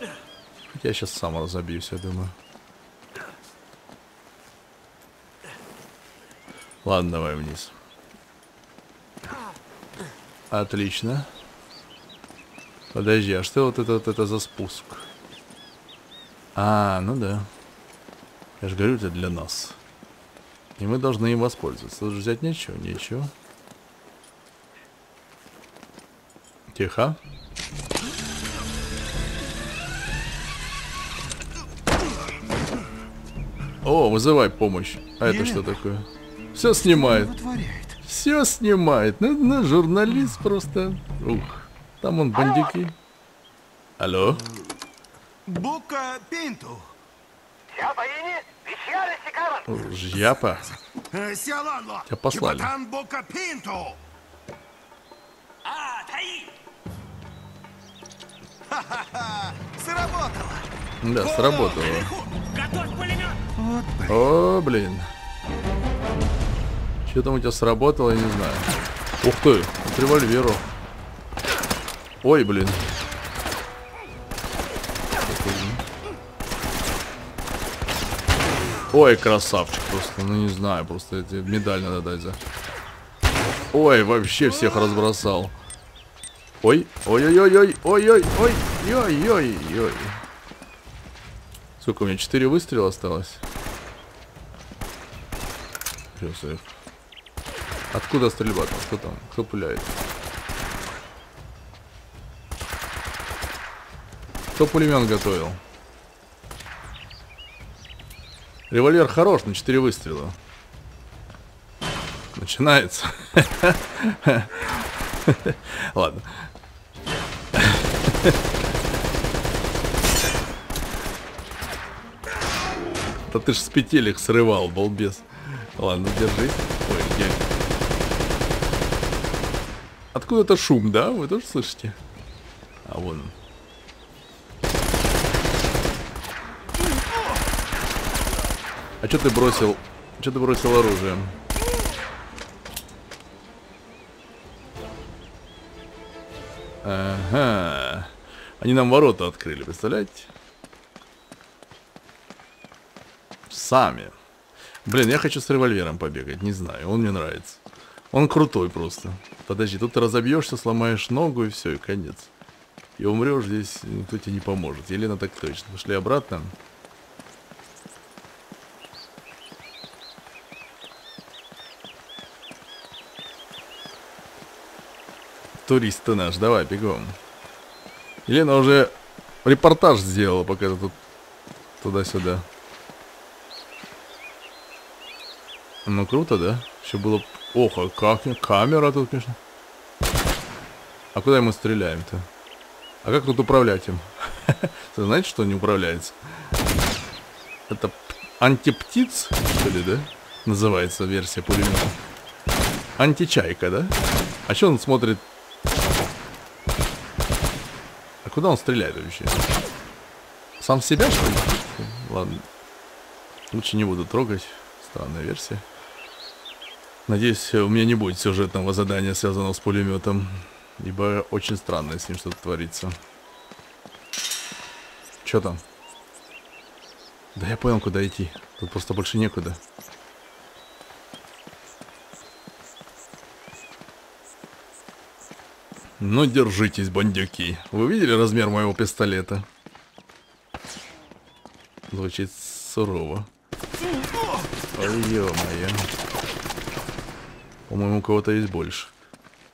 Я сейчас сам разобьюсь, я думаю. Ладно, давай вниз. Отлично. Подожди, а что вот это вот это за спуск? А, ну да. Я же говорю, это для нас. И мы должны им воспользоваться. Тут же взять нечего, ничего. Тихо. О, вызывай помощь. А это что такое? Все снимает. Все снимает. Ну, ну, журналист просто. Ух. Там он бандюки. Алло? Бука Пинту. Ini? Bicara si kawan. Жьяпа. Сиаланло. Тебя послали. Чебатан Бука Пинту. Ah, Taí! Сработало. Да, сработало. Готовь пулемет! О, блин. Что там у тебя сработало, я не знаю. Ух ты, к револьверу. Ой, блин. Ой, красавчик просто, ну не знаю, просто эти медаль надо дать за. Ой, вообще всех разбросал. Ой, ой-ой-ой-ой, ой-ой, ой, ой-ой-ой. Сколько у меня? Четыре выстрела осталось? Сейчас их. Откуда стрельба там? Кто там? Кто пуляет? Кто пулемет готовил? Револьвер хорош, на 4 выстрела. Начинается. Ладно. Да ты ж с петелек срывал, балбес. Ладно, держи. Ой, где? Откуда-то шум, да? Вы тоже слышите? А вон он. А что ты бросил? Что ты бросил оружие? Ага. Они нам ворота открыли, представляете? Сами. Блин, я хочу с револьвером побегать, не знаю, он мне нравится. Он крутой просто. Подожди, тут ты разобьешься, сломаешь ногу и все, и конец. И умрешь здесь, никто тебе не поможет. Елена так точно. Пошли обратно. Турист ты наш, давай, бегом. Елена уже репортаж сделала, пока ты тут туда-сюда. Ну круто, да? Еще было... Ох, а как? Камера тут, конечно. А куда мы стреляем-то? А как тут управлять им? Ты знаете, что не управляется? Это антиптиц, что ли, да? Называется версия пулемета. Античайка, да? А что он смотрит? А куда он стреляет вообще? Сам в себя, что ли? Ладно. Лучше не буду трогать. Странная версия. Надеюсь, у меня не будет сюжетного задания, связанного с пулеметом. Ибо очень странно с ним что-то творится. Че там? Да я понял, куда идти. Тут просто больше некуда. Ну, держитесь, бандюки. Вы видели размер моего пистолета? Звучит сурово. Ой, ё-моё. По-моему, у кого-то есть больше.